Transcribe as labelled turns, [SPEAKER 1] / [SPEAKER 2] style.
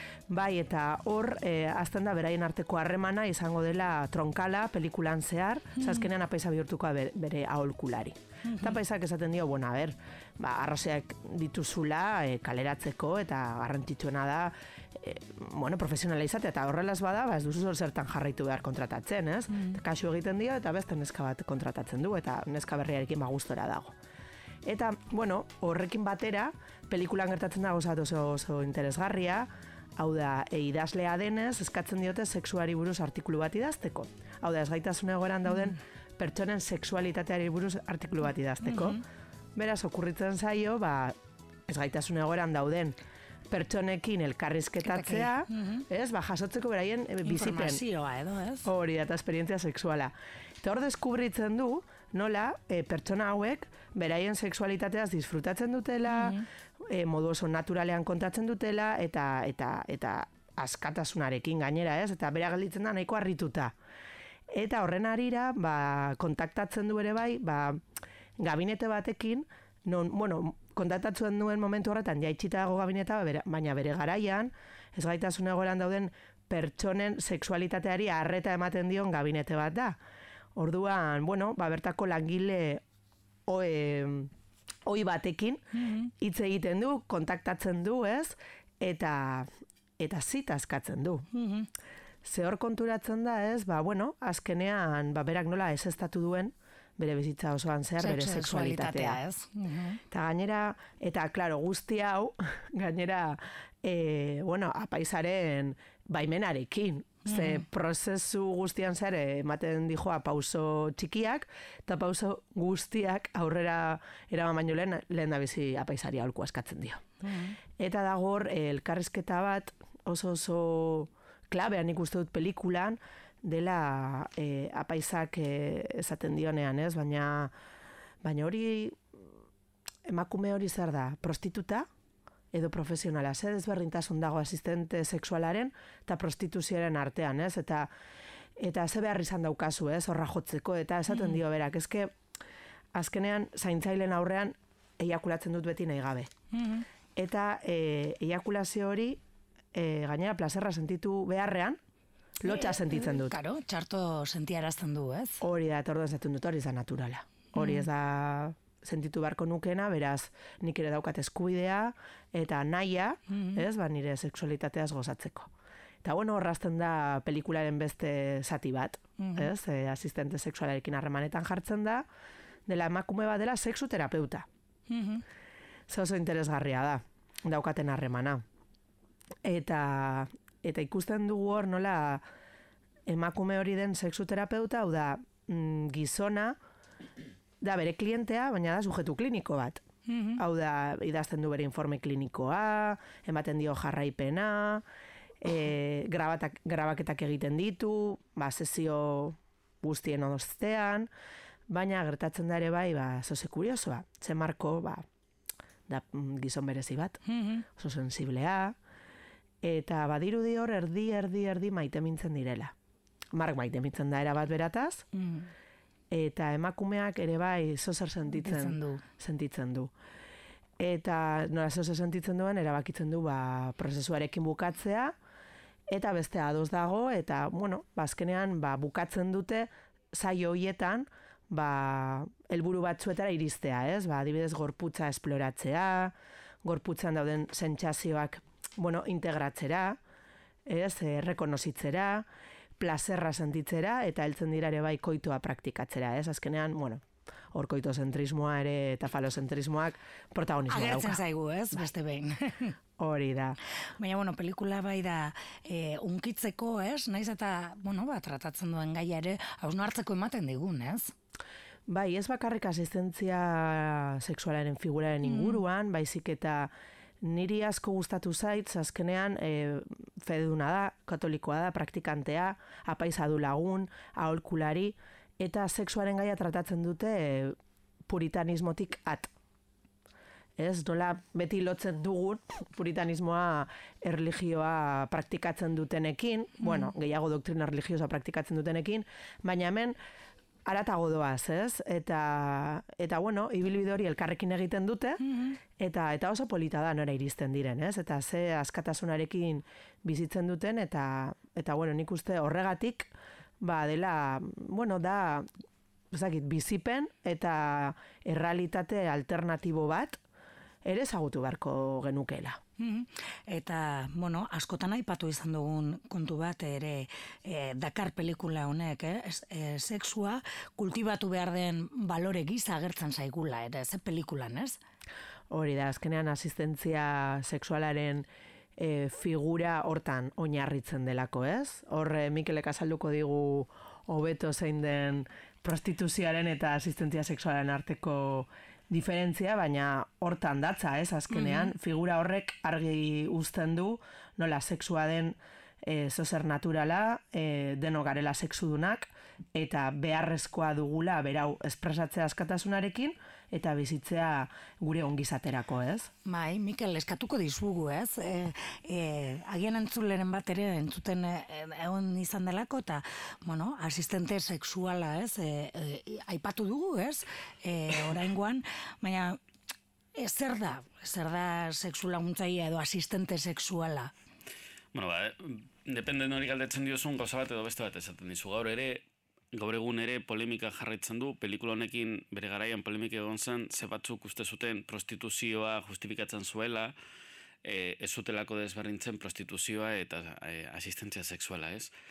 [SPEAKER 1] Bai, eta hor, e, azten da beraien arteko harremana izango dela tronkala pelikulan zehar, mm. zazkenean apaisa bihurtuko bere, bere aholkulari. -hmm. Eta paisak esaten dio, bueno, a ber, ba, arrozeak dituzula e, kaleratzeko eta garrantzitsuena da e, bueno, profesionala izatea eta horrelaz bada, ba, ez duzu zertan jarraitu behar kontratatzen, ez? Mm Kasu egiten dio eta beste neska bat kontratatzen du eta neska berriarekin magustora dago. Eta, bueno, horrekin batera, pelikulan gertatzen dago oso, oso interesgarria, hau da, e, idazlea denez, eskatzen diote sexuari buruz artikulu bat idazteko. Hau da, ez gaitasun egoeran dauden, mm pertsonen sexualitateari buruz artikulu bat idazteko. Mhm. Beraz, okurritzen zaio, ba, ez gaitasun egoeran dauden pertsonekin elkarrizketatzea, mhm. ez, ba, jasotzeko beraien e, bizipen.
[SPEAKER 2] Informazioa edo, ez?
[SPEAKER 1] Hori, eta esperientzia sexuala. Eta hor deskubritzen du, nola, e, pertsona hauek, beraien sexualitateaz disfrutatzen dutela, mm modu oso naturalean kontatzen dutela, eta, eta, eta askatasunarekin gainera, ez? Eta bera gelditzen da nahiko harrituta. Eta horren arira, ba, kontaktatzen du ere bai, ba, gabinete batekin, non, bueno, kontaktatzen duen momentu horretan, jaitxita dago gabineta, baina bere garaian, ez gaitasun egoeran dauden pertsonen sexualitateari arreta ematen dion gabinete bat da. Orduan, bueno, ba, bertako langile oe, oi batekin hitz egiten du, kontaktatzen du, ez? Eta eta zita askatzen du. Ze hor konturatzen da, ez? Ba, bueno, azkenean, ba, berak nola ez estatu duen, bere bizitza osoan zehar, bere sexualitatea.
[SPEAKER 2] ez? Mhm.
[SPEAKER 1] Eta gainera, eta klaro, guzti hau, gainera, e, bueno, apaizaren baimenarekin. Ze prozesu guztian zer ematen dijoa pauso txikiak, eta pauso guztiak aurrera eraman baino lehen, lehen da bizi apaizari aholku askatzen dio. Eta dagor, eh, elkarrizketa bat oso oso klabean ikuste dut pelikulan, dela e, apaizak e, esaten dionean, ez? Baina, baina hori emakume hori zer da, prostituta edo profesionala, ze desberdintasun dago asistente sexualaren eta prostituzioaren artean, ez? Eta eta ze behar izan daukazu, ez? Horra jotzeko eta esaten dio berak, eske azkenean zaintzailen aurrean eiakulatzen dut beti nahi gabe.
[SPEAKER 2] Mhm.
[SPEAKER 1] Eta e, eiakulazio hori e, gainera plazerra sentitu beharrean, lotxa sentitzen dut.
[SPEAKER 2] Karo, txarto sentiarazten du, ez?
[SPEAKER 1] Hori da, eta orduan zaten dut, hori ez da naturala. Hori ez da sentitu beharko nukena, beraz, nik ere daukat eskubidea, eta naia, ez, ba, nire sexualitateaz gozatzeko. Eta bueno, horrazten da pelikularen beste zati bat, ez, e, asistente sexualarekin harremanetan jartzen da, dela emakume bat dela sexuterapeuta.
[SPEAKER 2] Mhm.
[SPEAKER 1] Ze oso interesgarria da, daukaten harremana. Eta, eta ikusten dugu hor nola emakume hori den sexuterapeuta, hau da, mm, gizona, da bere klientea, baina da sujetu kliniko bat.
[SPEAKER 2] Mhm.
[SPEAKER 1] Hau da, idazten du bere informe klinikoa, ematen dio jarraipena, e, grabatak, grabaketak egiten ditu, ba, sesio guztien ostean, baina gertatzen da ere bai, ba, zoze kuriosoa. Ze marko, ba, da mm, gizon berezi bat,
[SPEAKER 2] Mhm.
[SPEAKER 1] oso sensiblea, eta badirudi hor erdi, erdi, erdi maite mintzen direla. Mark maite mintzen da erabat berataz,
[SPEAKER 2] Mhm.
[SPEAKER 1] eta emakumeak ere bai zozer sentitzen,
[SPEAKER 2] du.
[SPEAKER 1] sentitzen du. Eta nola zozer sentitzen duen, erabakitzen du ba, prozesuarekin bukatzea, eta beste ados dago, eta, bueno, bazkenean, ba, bukatzen dute, zaio hoietan, ba, helburu batzuetara iristea, ez? Ba, adibidez, gorputza esploratzea, gorputzan dauden sentsazioak, bueno, integratzera, ez? E, rekonozitzera, plazerra sentitzera, eta heltzen dira ere bai koitoa praktikatzera, ez? Azkenean, bueno, hor koitozentrismoa ere eta falozentrismoak protagonismoa
[SPEAKER 2] Agertzen
[SPEAKER 1] dauka.
[SPEAKER 2] zaigu, ez? Beste behin.
[SPEAKER 1] Hori da.
[SPEAKER 2] Baina, bueno, pelikula bai da e, unkitzeko, ez? Naiz eta, bueno, ba, tratatzen duen gaia ere, hausno hartzeko ematen digun, ez?
[SPEAKER 1] Bai, ez bakarrik asistentzia sexualaren figuraren inguruan, baizik eta niri asko gustatu zait, azkenean e, feduna da, katolikoa da, praktikantea, apaiza du lagun, aholkulari, eta sexuaren gaia tratatzen dute e, puritanismotik at. Ez, nola beti lotzen dugun puritanismoa erlijioa praktikatzen dutenekin, bueno, gehiago doktrina religiosa praktikatzen dutenekin, baina hemen aratago doaz, ez? Eta, eta bueno, ibilbide hori elkarrekin egiten dute, eta eta oso polita da nora iristen diren, ez? Eta ze askatasunarekin bizitzen duten, eta, eta bueno, nik uste horregatik, ba, dela, bueno, da, ezakit, bizipen eta errealitate alternatibo bat, ere ezagutu beharko genukeela.
[SPEAKER 2] Mhm. Eta, bueno, askotan aipatu izan dugun kontu bat ere e, Dakar pelikula honek, eh? E, sexua kultibatu behar den balore gisa agertzen zaigula, ere, ze pelikulan, ez?
[SPEAKER 1] Hori da, azkenean asistentzia sexualaren e, figura hortan oinarritzen delako, ez? Hor, e, Mikelek azalduko digu hobeto zein den prostituzioaren eta asistentzia sexualaren arteko diferentzia, baina hortan datza, ez, azkenean, figura horrek argi uzten du, nola sexua den e, zozer naturala, e, deno garela sexudunak, eta beharrezkoa dugula berau espresatzea askatasunarekin, eta bizitzea gure ongizaterako, ez?
[SPEAKER 2] Bai, Mikel, eskatuko dizugu, ez? E, e, agian entzuleren bat ere entzuten e, e, egon izan delako, eta, bueno, asistente sexuala, ez? E, e, aipatu dugu, ez? E, oraingoan, baina, e, zer da? Zer da sexu laguntzaile edo asistente sexuala?
[SPEAKER 3] Bueno, ba, depende hori galdetzen diozun, gauza bat edo beste bat esaten dizu. Gaur ere, gaur egun ere polemika jarraitzen du, pelikula honekin bere garaian polemika egon zen, ze batzuk uste zuten prostituzioa justifikatzen zuela, e, ez zutelako desberdintzen prostituzioa eta e, asistentzia sexuala, ez?